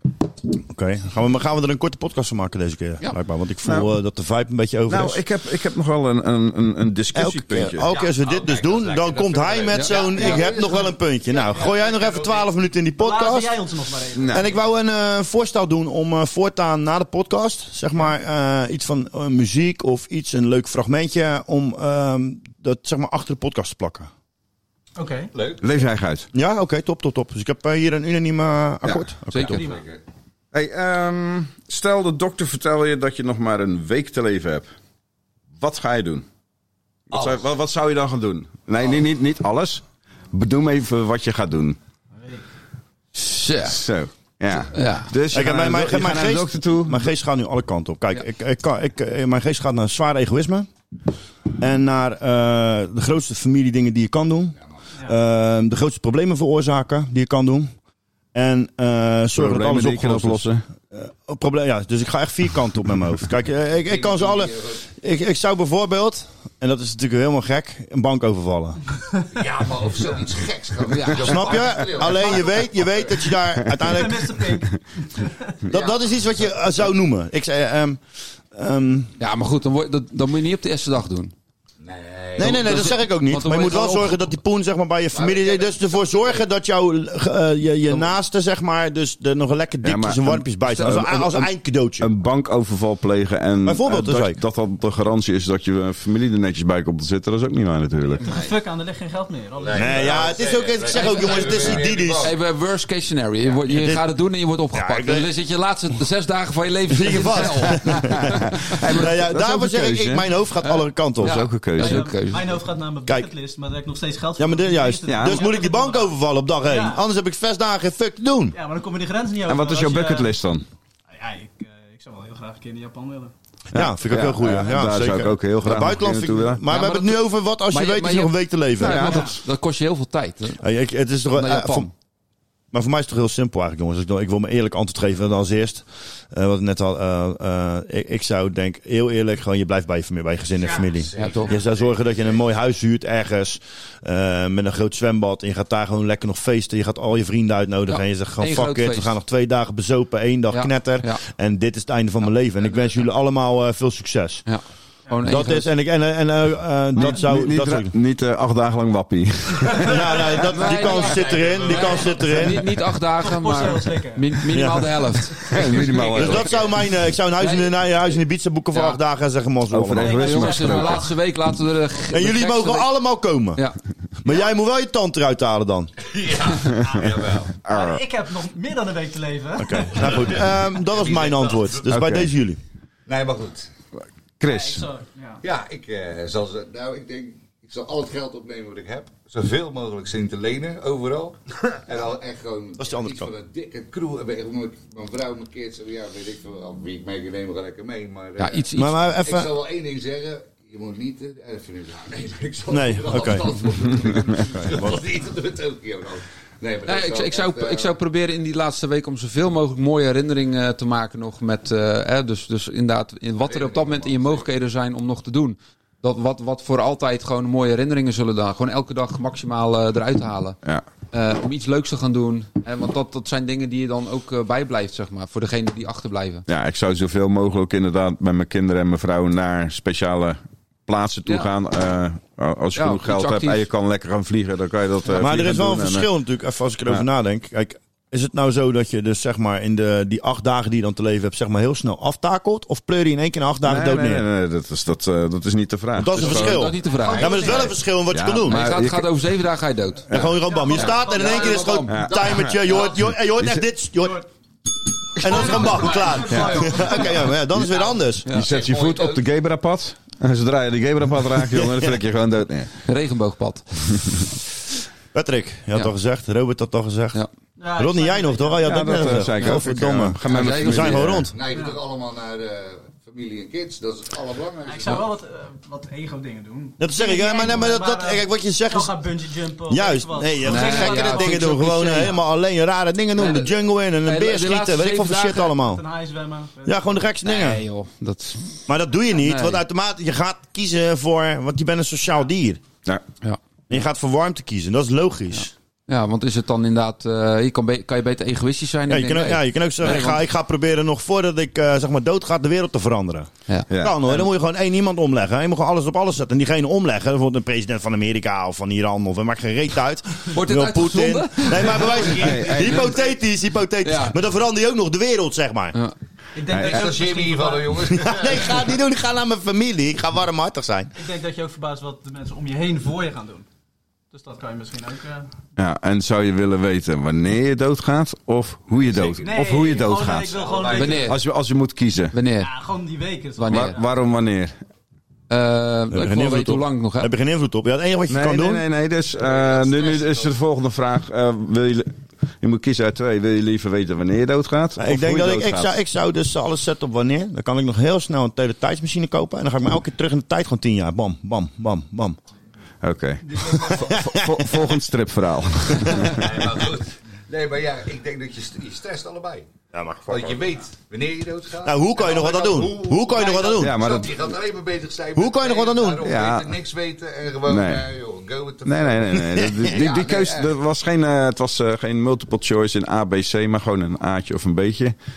Oké, gaan, we, maar gaan we er een korte podcast van maken deze keer? Ja. Blijkbaar, want ik voel Nou. eh, dat de vibe een beetje over is. Nou, ik heb, ik heb nog wel een, een, een- een Elke keer, discussiepuntje. elke keer als we Ja, dit oh, dus kijk, dat doen, lijkt- dan dat komt vind ik hij leuk. met Ja, zo'n... ja. ik heb nog wel een puntje. Nou, gooi jij nog even 12 minuten in die Laat podcast. jij ons nog maar even. Nou, En ik wou een eh, voorstel doen om eh, voortaan na de podcast, zeg maar, eh, iets van eh, muziek of iets, een leuk fragmentje, om ehm, dat zeg maar achter de podcast te plakken. Oké, Leuk. Lees jij uit. Ja, oké, top, top, top. Dus ik heb eh, hier een unaniem eh, akkoord. Zeker. prima. Hey, ehm, stel de dokter vertelt je dat je nog maar een week te leven hebt. Wat ga je doen? Wat zou, wat, wat zou je dan gaan doen? Nee, niet, niet, niet alles. Bedoel even wat je gaat doen. Zo. Zo. Ja. Ja. Dus je Ik heb mijn, gaat naar mijn, de- je mijn gaat naar de geest, dokter toe. mijn geest gaat nu alle kanten op. Kijk, ik, ik, kan- ik, eh, mijn geest gaat naar zwaar egoïsme. En naar eh, de grootste familiedingen die je kan doen. Eh, de grootste problemen veroorzaken die je kan doen. En eh zorgen dat Problemen alles die je kan opgelost is. oplossen. Oh, probleem, ja, dus ik ga echt vierkant op met mijn hoofd. Kijk, eh, ik, ik kan ze alle. Ik, ik zou bijvoorbeeld, en dat is natuurlijk helemaal gek, een bank overvallen. Ja, maar of zoiets geks. gewoon. Ja. Snap je? Alleen je weet, je weet dat je daar En uiteindelijk. Mr. Pink. Dat, dat is iets wat je eh, zou noemen. Ik zei. ehm, ehm, Ja, maar goed, dan, word, dat, dat moet je niet op de eerste dag doen. Nee. nee, nee, nee, dus- dat zeg ik ook niet. Want dan Maar je moet word je wel gewoon zorgen dat die poen zeg maar, bij je familie. zit. Dus ervoor zorgen dat jouw eh, je, je naaste, zeg maar, dus er nog een lekker maar dikjes en een- warmpjes bij zijn. Als, een- een- als een een- eindcadeautje. Een bankoverval plegen en Bijvoorbeeld, eh, dat zei dat, ik. dat dat de garantie is dat je eh, familie er netjes bij komt te zitten, dat is ook niet waar natuurlijk. Fuck aan, er ligt geen geld meer. Alle- Nee, ja, het is ook. Ik zeg ook, jongens, het is idylisch. Even eh, worst case scenario. Je, wordt, je dit- gaat het doen en je wordt Oh. Ja, opgepakt. ik Dus weet- dan zit je de laatste de zes dagen van je leven zit Zie je in de vast. cel. Nou ja, dat is ook daarvoor een zeg ik, keuze, ik, hè? mijn hoofd gaat alle kanten op. Ja. Dat is ook een Dat is keuze. ook een keuze. Mijn hoofd gaat naar mijn Kijk. bucketlist, maar daar heb ik nog steeds geld voor. Ja, maar dit, juist. Ja. Dus moet ik die bank overvallen op dag 1. Ja. Anders heb ik vast dagen geen fuck te doen. Ja, maar dan kom je die grens niet over. En wat is Als jouw je- eh, bucketlist dan? Ja, ik, eh, ik zou wel heel graag een keer naar Japan willen. Ja, vind ik ook heel goed. Ja, daar zeker. zou ik ook heel graag Ja, nog buitenland een vind ik- keer naartoe Maar willen. Ja, we maar hebben het nu over wat als Maar je je- weet maar dat je nog je- Nou een week te leven Ja, hebt. maar dat, dat kost je heel veel tijd. hè. Hey, ik- Het is toch... Naar eh, Japan. voor- Maar voor mij is het toch heel simpel eigenlijk, jongens. Ik, ik wil me eerlijk antwoord geven dan als eerst. eh, wat ik net al... eh, eh, ik, ik zou denk, heel eerlijk, gewoon je blijft bij je, familie, bij je gezin en familie. Ja, toch? Je zou zorgen dat je een mooi huis huurt ergens. eh, met een groot zwembad. En je gaat daar gewoon lekker nog feesten. Je gaat al je vrienden uitnodigen. Ja, En je zegt gewoon één fuck groot it. We feest. gaan nog twee dagen bezopen. één dag Ja, knetter. ja. En dit is het einde van mijn leven. En ik wens jullie allemaal eh, veel succes. Ja. Gewoon één Dat groot- is, en, ik, en, eh, en eh, eh, dat zou... Niet- niet dat dra- zou ik- niet eh, acht dagen lang wappie. ja, nee, dat, die Nee, kans nee. zit erin. Die kans zit erin. Niet, niet acht dagen, Kost heel maar zeker. min- minimaal Ja. de helft. minimaal. Dus dat zou mijn... eh, ik zou een huis in, een huis in Ibiza boeken voor Ja. acht dagen en zeggen... Mos, we Over de allemaal. Ja, egoïsme jongens, in de gesproken. laatste week laten we de. de en jullie gekste mogen week- allemaal komen. Ja, Maar jij moet wel je tand eruit halen dan. Maar ik heb nog meer dan een week te leven. Oké, nou goed. Ehm, dat was mijn antwoord. Dus bij Oké. deze jullie. Nee, maar goed. Ik Chris, zou- ja. Ja, ik eh, zal ze, nou, ik denk, ik zal al het geld opnemen wat ik heb. Zoveel mogelijk zien te lenen, overal. en dan echt gewoon is de andere iets kant. van een dikke crew. hebben. Ik moet Mijn vrouw, mijn kids, en ja, weet ik veel. al Wie ik mee kan nemen, ga lekker mee. Maar, eh, ja iets. iets. Maar, maar Ik even... zal wel één ding zeggen. Je moet niet... eh, even nu- ja, nee, ik zal Nee, wel oké. afstand doen. Ik zal niet door Tokio dan. Nee, maar Nee, dat ik, ik, echt, zou, eh, ik zou proberen in die laatste week om zoveel mogelijk mooie herinneringen eh, te maken nog met, eh, hè, dus, dus inderdaad, in wat er op dat moment in je mogelijkheden zijn om nog te doen. Dat, wat, wat voor altijd gewoon mooie herinneringen zullen dan. Gewoon elke dag maximaal eh, eruit halen. ja. Eh, om iets leuks te gaan doen. Hè, want dat, dat zijn dingen die je dan ook eh, bijblijft, zeg maar. Voor degenen die achterblijven. ja, ik zou zoveel mogelijk inderdaad met mijn kinderen en mijn vrouw naar speciale plaatsen toe Ja. gaan. Eh, als je Ja, genoeg iets geld hebt actief. en je kan lekker gaan vliegen, dan kan je dat. eh, Maar er vliegen is wel een doen en, eh, verschil natuurlijk, even als ik erover Ja. nadenk. Kijk, Is het nou zo dat je dus zeg maar in de, die acht dagen die je dan te leven hebt, zeg maar heel snel aftakelt? Of pleur je in één keer in acht dagen dood eh, nee, neer? nee, nee, dat, is, dat, eh, dat is niet de vraag. Dat is Dus een gewoon- verschil. Dat is niet de Ja, vraag. maar er is wel een verschil in wat je Ja, kan doen. maar- Maar het gaat, je- gaat over zeven dagen ga je dood. En gewoon gewoon bam. Je Ja. staat en in één keer is het gewoon Ja. timertje. Je hoort, je hoort- je hoort echt dit. je hoort- En dan is het gewoon bam, klaar. Ja. Oké, ja, maar ja, dan is het weer anders. Je zet je Mooi voet op dood. de Gebrapad. En zodra je de Gebrapad raakt, jongen, dan trek je gewoon dood neer. Regenboogpad. Patrick, je had Ja. al gezegd. Robert had al gezegd. Ja. Ja, ik Ronnie, zei- jij nog toch? Oh, ja, Ja, dat, dat ben eh, ik. zei ik Oh, ook. Verdomme. Ik, eh, ga met mijn We We zijn familie, gewoon eh, rond. Neigen toch allemaal naar eh, familie en kids. Dat is het Ik allerbelangrijkste. zou wel wat, eh, wat ego-dingen doen. Dat zeg ik, hè, maar- nee, maar dat- dat- kijk, wat je zegt Dan is- eh, gaan bungee jumpen. of weet Juist. je wat. Nee, je Of gaat zeggen gekkere van, ja, dingen vind ik doen. zo'n Gewoon cliché. eh, helemaal alleen rare dingen doen. Nee, De de- jungle in en Nee, een de- beer de laatste schieten. Weet ik veel zeven voor shit dagen- allemaal. Ten haai zwemmen. Ja, gewoon de gekste Nee dingen. joh, dat is... Maar dat doe je niet, Nee. want automatisch, je gaat kiezen voor... Want je bent een sociaal dier. nou, Ja. En je gaat voor warmte kiezen. Dat is logisch. ja, want is het dan inderdaad... eh, je kan, be- kan je beter egoïstisch zijn? Ja, Ik je, kan denk, ook, ja, nee. je kan ook zeggen, Nee, ik, ga, want- ik ga proberen nog voordat ik eh, zeg maar dood ga de wereld te veranderen. Ja. ja. Kan hoor, dan moet je gewoon één iemand omleggen. Je moet gewoon alles op alles zetten. En diegene omleggen, bijvoorbeeld een president van Amerika of van Iran of het maakt geen reet uit. Wordt dit Wil Poetin. uitgezonden? Nee, maar bewijs hey, Hypothetisch, hypothetisch. Ja. Maar dan verander je ook nog de wereld, zeg maar. Ja. Ik denk, dat Dat je is ook Jimmy misschien hiervan, hoor, verbaasd- jongens. Nee, ik ga het niet doen. Ik ga naar mijn familie. Ik ga warmhartig zijn. ik denk dat je ook verbaast wat de mensen om je heen voor je gaan doen. Dus dat kan je misschien ook... eh, Ja, en zou je willen weten wanneer je doodgaat of hoe je doodgaat? nee, of hoe je gewoon, eh, doodgaat? Ik wil gewoon weten- Wanneer? Als je, als je moet kiezen. Wanneer? Ja, gewoon die weken. is Wanneer? wel- Wa- waarom wanneer? Eh geen ik wil invloed weten op. hoe lang ik nog Daar heb. heb je geen invloed op. Ja, het enige wat je Nee, kan nee, doen... nee, nee. Dus, eh, nu, nu is de volgende vraag. eh, wil je, je moet kiezen uit twee. Wil je liever weten wanneer je doodgaat? Nou, of ik denk hoe je dat ik, ik, doodgaat? zou, ik zou dus alles zetten op wanneer. Dan kan ik nog heel snel een teletijdsmachine kopen. En dan ga ik me elke keer terug in de tijd. Gewoon tien jaar. Bam, bam, bam, bam. Oké. Vo- vo- volgend stripverhaal. Nee, maar goed. Nee, maar ja, ik denk dat je, st- je stresst allebei. Ja, maar Want je weet wanneer je doodgaat. Nou, hoe kan je En nog wat dan- aan doen? Hoe kan je nog wat aan doen? Ja, maar Snap dat- Je gaat alleen maar bezig zijn. Hoe met kan je nog wat aan doen? daarom Ja. weten, niks weten en gewoon, Nee. eh, joh, go with the Nee, flow. nee, nee. nee. Die, die, die nee, keus, echt. dat was geen, eh, het was eh, geen multiple choice in A, B, C, maar gewoon een A'tje of een B'tje.